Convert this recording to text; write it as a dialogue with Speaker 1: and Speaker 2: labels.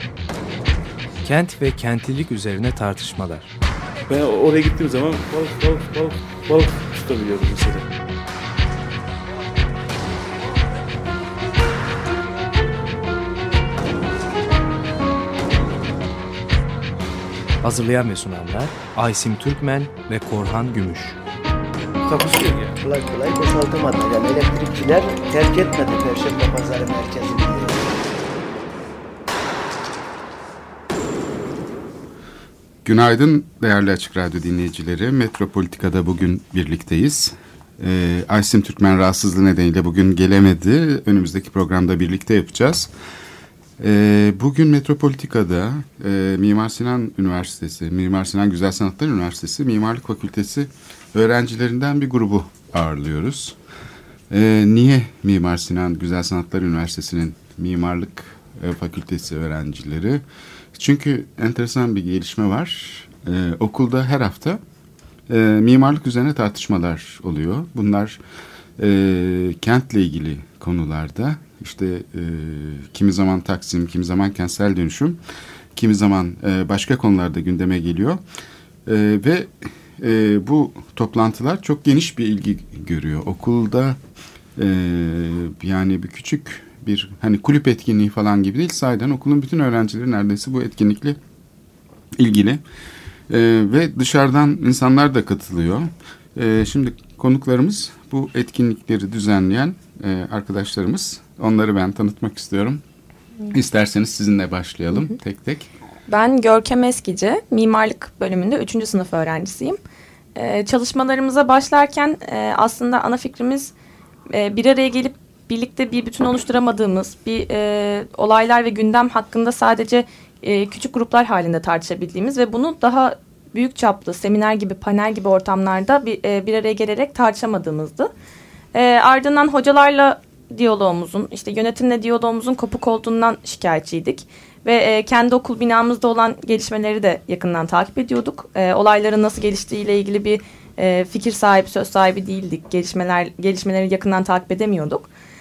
Speaker 1: Kent ve kentlilik üzerine tartışmalar.
Speaker 2: Ben oraya gittiğim zaman balık balık balık balık tutabiliyordum mesela.
Speaker 1: Hazırlayan ve sunanlar Aysim Türkmen ve Korhan Gümüş.
Speaker 2: Takusuyor ya.
Speaker 3: kolay kolay boşaltamadı. Yani elektrikçiler terk etmedi Perşembe Pazarı merkezini.
Speaker 4: Günaydın değerli Açık Radyo dinleyicileri. Metropolitika'da bugün birlikteyiz. Ee, Aysim Türkmen rahatsızlığı nedeniyle bugün gelemedi. Önümüzdeki programda birlikte yapacağız. Ee, bugün Metropolitika'da e, Mimar Sinan Üniversitesi, Mimar Sinan Güzel Sanatlar Üniversitesi Mimarlık Fakültesi öğrencilerinden bir grubu ağırlıyoruz. Ee, niye Mimar Sinan Güzel Sanatlar Üniversitesi'nin Mimarlık e, Fakültesi öğrencileri? Çünkü enteresan bir gelişme var. Ee, okulda her hafta e, mimarlık üzerine tartışmalar oluyor. Bunlar e, kentle ilgili konularda işte e, kimi zaman Taksim, kimi zaman kentsel dönüşüm, kimi zaman e, başka konularda gündeme geliyor. E, ve e, bu toplantılar çok geniş bir ilgi görüyor. Okulda e, yani bir küçük bir hani kulüp etkinliği falan gibi değil. Sahiden okulun bütün öğrencileri neredeyse bu etkinlikle ilgili. E, ve dışarıdan insanlar da katılıyor. E, şimdi konuklarımız bu etkinlikleri düzenleyen e, arkadaşlarımız. Onları ben tanıtmak istiyorum. İsterseniz sizinle başlayalım tek tek.
Speaker 5: Ben Görkem Eskici, mimarlık bölümünde 3. sınıf öğrencisiyim. Ee, çalışmalarımıza başlarken e, aslında ana fikrimiz e, bir araya gelip birlikte bir bütün oluşturamadığımız bir e, olaylar ve gündem hakkında sadece e, küçük gruplar halinde tartışabildiğimiz ve bunu daha büyük çaplı seminer gibi panel gibi ortamlarda bir, e, bir araya gelerek tartışamadığımızdı. E, ardından hocalarla diyalogumuzun işte yönetimle diyalogumuzun kopuk olduğundan şikayetçiydik. Ve e, kendi okul binamızda olan gelişmeleri de yakından takip ediyorduk. E, olayların nasıl geliştiğiyle ilgili bir e, fikir sahibi, söz sahibi değildik. Gelişmeler gelişmeleri yakından takip edemiyorduk.